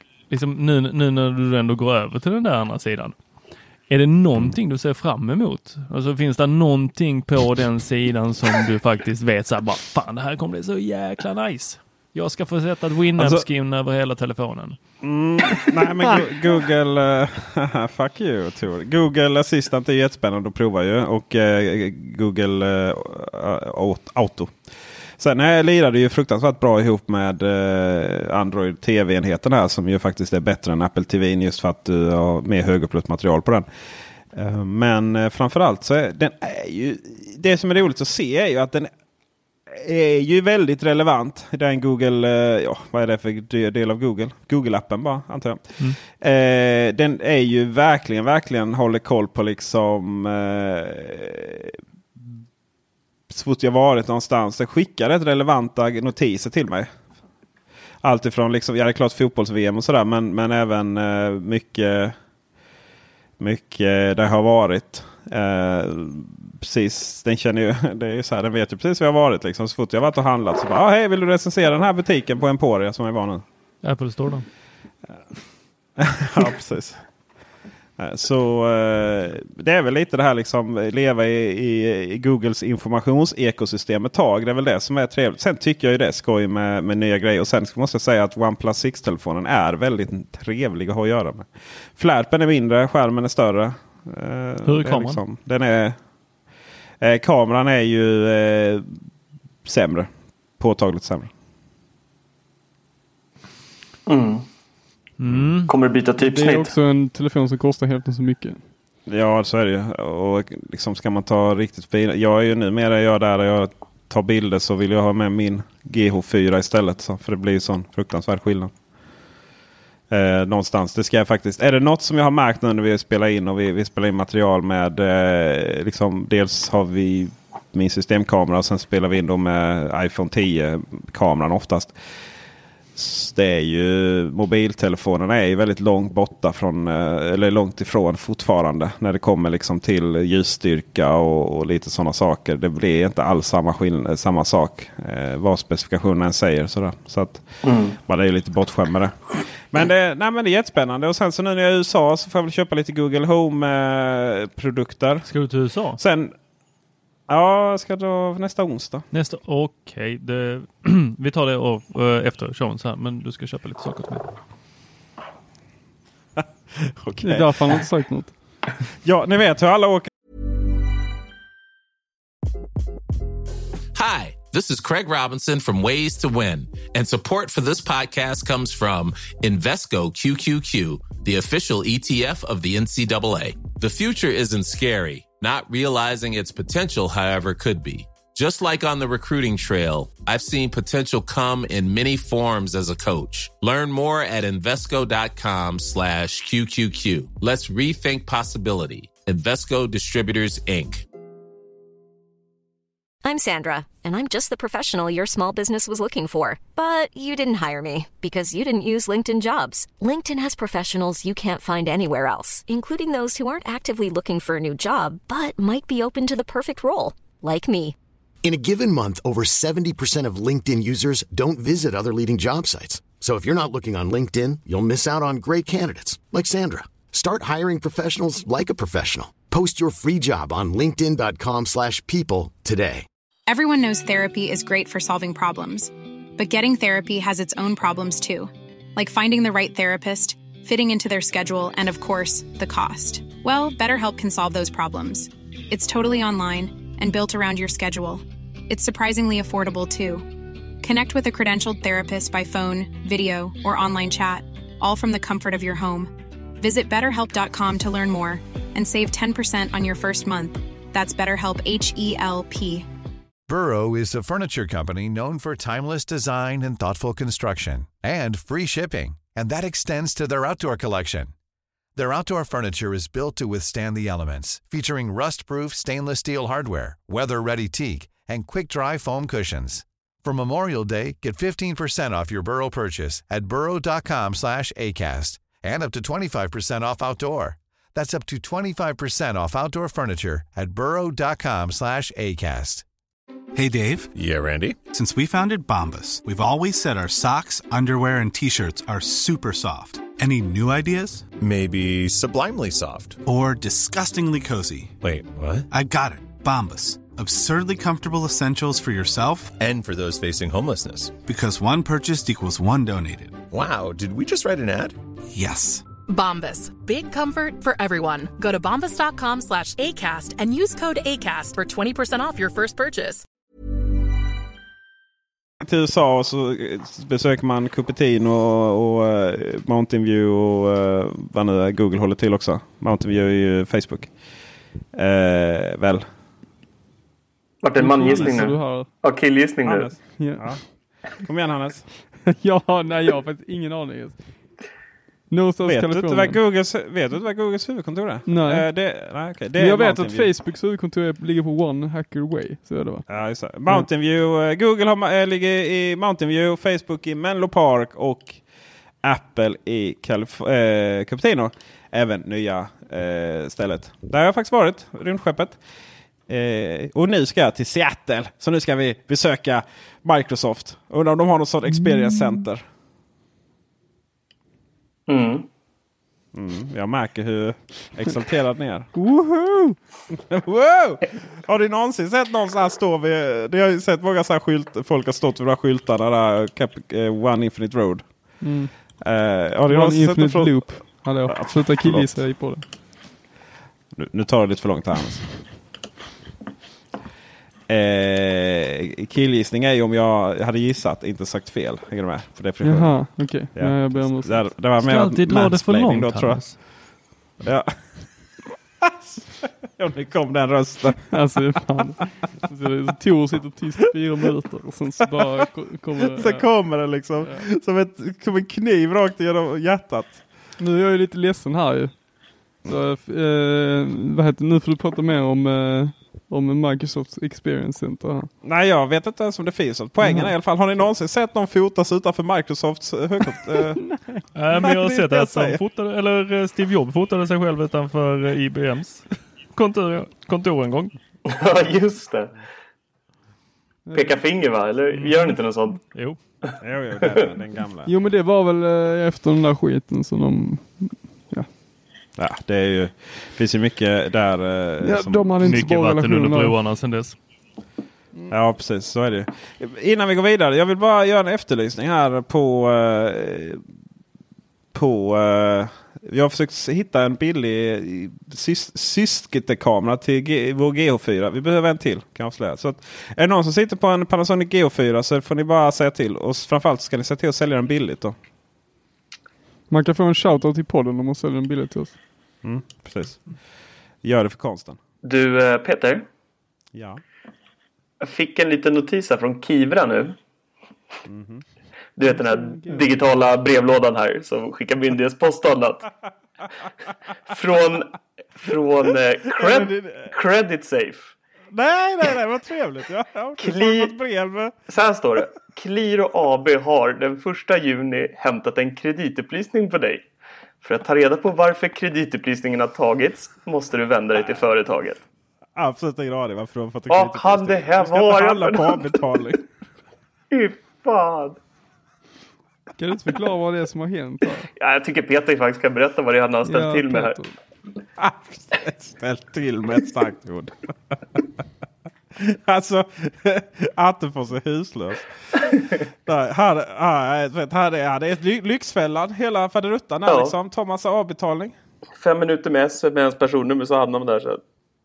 liksom nu, nu när du ändå går över till den där andra sidan. Är det någonting du ser fram emot? Alltså finns det någonting på den sidan som du faktiskt vet så här bara, fan det här kommer bli så jäkla nice. Jag ska få sätta ett Winamp-skin över hela telefonen. Mm, nej men Go- Google, eh, fuck you Tor. Google Assistant är jättespännande att prova ju. Och eh, Google eh, Aut- Auto. Sen eh, lirade ju fruktansvärt bra ihop med eh, Android TV-enheten här som ju faktiskt är bättre än Apple TV just för att du har mer högupplöst material på den. Eh, men framförallt så är den är ju det som är roligt att se är ju att den är ju väldigt relevant. Den Google, eh, ja vad är det för de- del av Google? Google-appen bara antar jag. Eh, den är ju verkligen, verkligen håller koll på liksom eh, så fort jag varit någonstans. Den skickar rätt relevanta notiser till mig. Allt ifrån liksom, ja det är klart fotbolls-VM och sådär men, men även eh, mycket mycket det har varit. Eh, precis, den känner ju, det är så här, den vet ju precis var jag har varit. Liksom. Så fort jag varit och handlat så bara, ah, hej vill du recensera den här butiken på Emporia som jag var nu? Apple Store då? ja, precis. Eh, Så eh, det är väl lite det här liksom leva i, i, i Googles informationsekosystem ett tag. Det är väl det som är trevligt. Sen tycker jag ju det är skoj med, med nya grejer. Och sen måste jag säga att OnePlus 6-telefonen är väldigt trevlig att ha att göra med. Flärpen är mindre, skärmen är större. Eh, Hur är kameran? liksom- den är, eh, kameran är ju eh, sämre. Påtagligt sämre. Mm. Mm. Kommer du byta Det är typsnitt? också en telefon som kostar hälften så mycket. Ja, så är det ju. Och liksom ska man ta riktigt fina. Jag är ju numera jag där jag tar bilder så vill jag ha med min GH4 istället. Så, för det blir ju sån fruktansvärd skillnad. Eh, någonstans. Det ska jag faktiskt. Är det något som jag har märkt nu när vi spelar in och vi, vi spelar in material med. Eh, liksom, dels har vi min systemkamera och sen spelar vi in då med iPhone 10 kameran oftast. Det är ju mobiltelefonerna är ju väldigt långt borta från eh, eller långt ifrån fortfarande när det kommer liksom till ljusstyrka och, och lite sådana saker. Det blir inte alls samma, skill- samma sak eh, vad specifikationen än säger. Sådär. Så att Mm. man är ju lite bortskämd med det. Men det, nej, men det är jättespännande. Och sen så nu när jag är i USA så får jag väl köpa lite Google Home-produkter. Ska du till USA? Sen Ja, jag ska då nästa onsdag. Nästa, okej. det- vi tar det och, eh, efter showen så här, men du ska köpa lite saker till mig. Okej. Det är därför han inte sagt något. Ja, ni vet hur alla åker Hi, this is Craig Robinson from Ways to Win, and support for this podcast comes from Invesco QQQ, the official ETF of the NCAA. The future isn't scary. Not realizing its potential, however, could be. Just like on the recruiting trail, I've seen potential come in many forms as a coach. Learn more at Invesco.com slash QQQ. Let's rethink possibility. Invesco Distributors, Inc. I'm Sandra, and I'm just the professional your small business was looking for. But you didn't hire me because you didn't use LinkedIn jobs. LinkedIn has professionals you can't find anywhere else, including those who aren't actively looking for a new job but might be open to the perfect role, like me. In a given month, over 70% of LinkedIn users don't visit other leading job sites. So if you're not looking on LinkedIn, you'll miss out on great candidates like Sandra. Start hiring professionals like a professional. Post your free job on linkedin.com/people today. Everyone knows therapy is great for solving problems, but getting therapy has its own problems too, like finding the right therapist, fitting into their schedule, and of course, the cost. Well, BetterHelp can solve those problems. It's totally online and built around your schedule. It's surprisingly affordable too. Connect with a credentialed therapist by phone, video, or online chat, all from the comfort of your home. Visit betterhelp.com to learn more and save 10% on your first month. That's BetterHelp H E L P. Burrow is a furniture company known for timeless design and thoughtful construction and free shipping, and that extends to their outdoor collection. Their outdoor furniture is built to withstand the elements, featuring rust-proof stainless steel hardware, weather-ready teak, and quick-dry foam cushions. For Memorial Day, get 15% off your Burrow purchase at burrow.com slash ACAST and up to 25% off outdoor. That's up to 25% off outdoor furniture at burrow.com slash ACAST. Hey, Dave. Yeah, Randy. Since we founded Bombus, we've always said our socks, underwear, and T-shirts are super soft. Any new ideas? Maybe sublimely soft. Or disgustingly cozy. Wait, what? I got it. Bombus. Absurdly comfortable essentials for yourself and for those facing homelessness. Because one purchased equals one donated. Wow, did we just write an ad? Yes. Bombas. Big comfort for everyone. Go to bombas.com slash ACAST and use code ACAST for 20% off your first purchase. Till USA så besöker man Cupertino och, och uh, Mountain View och uh, vad nu Google håller till också. Mountain View är ju Facebook. Uh, väl? Vart det en mangissning nu? Ja, killgissning nu. Ja. Kom igen Hannes. ja, nej jag har faktiskt ingen aning. Någonstans vet, du inte vad Googles, vet du inte vad Googles huvudkontor är? Nej. Uh, det, nej okay. det jag vet att Facebooks huvudkontor ligger på One Hacker Way. Så är det va? Ja, just det. Mountain View. Uh, Google har, äh, ligger i Mountain View, Facebook i Menlo Park och Apple i Calif äh, Cupertino. Även nya äh, stället. Där har jag faktiskt varit, rymdskeppet. Eh, och nu ska jag till Seattle. Så nu ska vi besöka Microsoft. Undrar om de har något sånt experience center. Mm. Mm, jag märker hur exalterad ni är. Woho! wow! Har du någonsin sett någon så här stå vid... Det har ju sett många så här skylt, folk har stått vid de här skyltarna där. Cap, uh, One Infinite Road. Mm. Uh, har du One Infinite sett Loop. Hallå, sluta killgissa på det. Nu, nu tar det lite för långt här. Alltså. Eh, killgissning är ju om jag hade gissat, inte sagt fel. Hänger du med? För definition. Jaha, okej. Okay. Ja. Ja, jag ber om det, det var Ska alltid dra det för långt då, tror jag. Ja. ja, nu kom den rösten. alltså, fan. Tor sitter tyst i fyra minuter och sen så bara kommer det. Sen kommer det liksom ja. som ett, som en kniv rakt igenom hjärtat. Nu är jag ju lite ledsen här ju. Så, eh, vad heter Nu får du prata mer om eh, om Microsofts Experience Center. Nej, jag vet inte ens om det finns. Poängen mm. är i alla fall, har ni någonsin sett någon fotas utanför Microsofts högkort? Nej. Nej, men jag har sett att som fotade, eller Steve Jobs fotade sig själv utanför IBMs kontor, kontor en gång. Ja, just det. Peka finger va? Eller gör ni inte något sånt? Jo. jo, jo den gamla. Jo, men det var väl efter den där skiten som de Ja, det är ju, finns ju mycket där. Eh, ja, de hade inte mycket vatten under broarna sedan dess. Ja, precis. Så är det Innan vi går vidare. Jag vill bara göra en efterlysning här på... Eh, på eh, jag har försökt hitta en billig systerkamera till G vår GH4. Vi behöver en till kan jag avslöja. Så att, är det någon som sitter på en Panasonic GH4 så får ni bara säga till. Och framförallt ska ni se till att sälja den billigt då. Man kan få en shoutout i podden om man säljer en biljett till oss. Mm, precis. Gör det för konsten. Du eh, Peter. Ja. Jag fick en liten notis här från Kivra nu. Mm -hmm. Du vet den här digitala brevlådan här som skickar myndighetspost och annat. Från, från eh, cred, Credit Safe. Nej, nej, nej, vad trevligt. Ja, ja, Kli... brev. Så här står det. Qliro AB har den första juni hämtat en kreditupplysning på dig. För att ta reda på varför kreditupplysningen har tagits måste du vända dig till företaget. Absolut ingen aning varför de har fått en Vad kan det här vara? handla på avbetalning. Fy fan. Kan du inte förklara vad det är som har hänt? Här? Ja, jag tycker Peter faktiskt kan berätta vad det är han har ställt ja, till med här. ställt till med ett starkt ord. alltså, Attefors är huslös. här, här, här, är, det är Lyxfällan, hela faderuttan. Ja. Liksom. Tar massa avbetalning. Fem minuter med med ens personnummer så hamnar man där sen.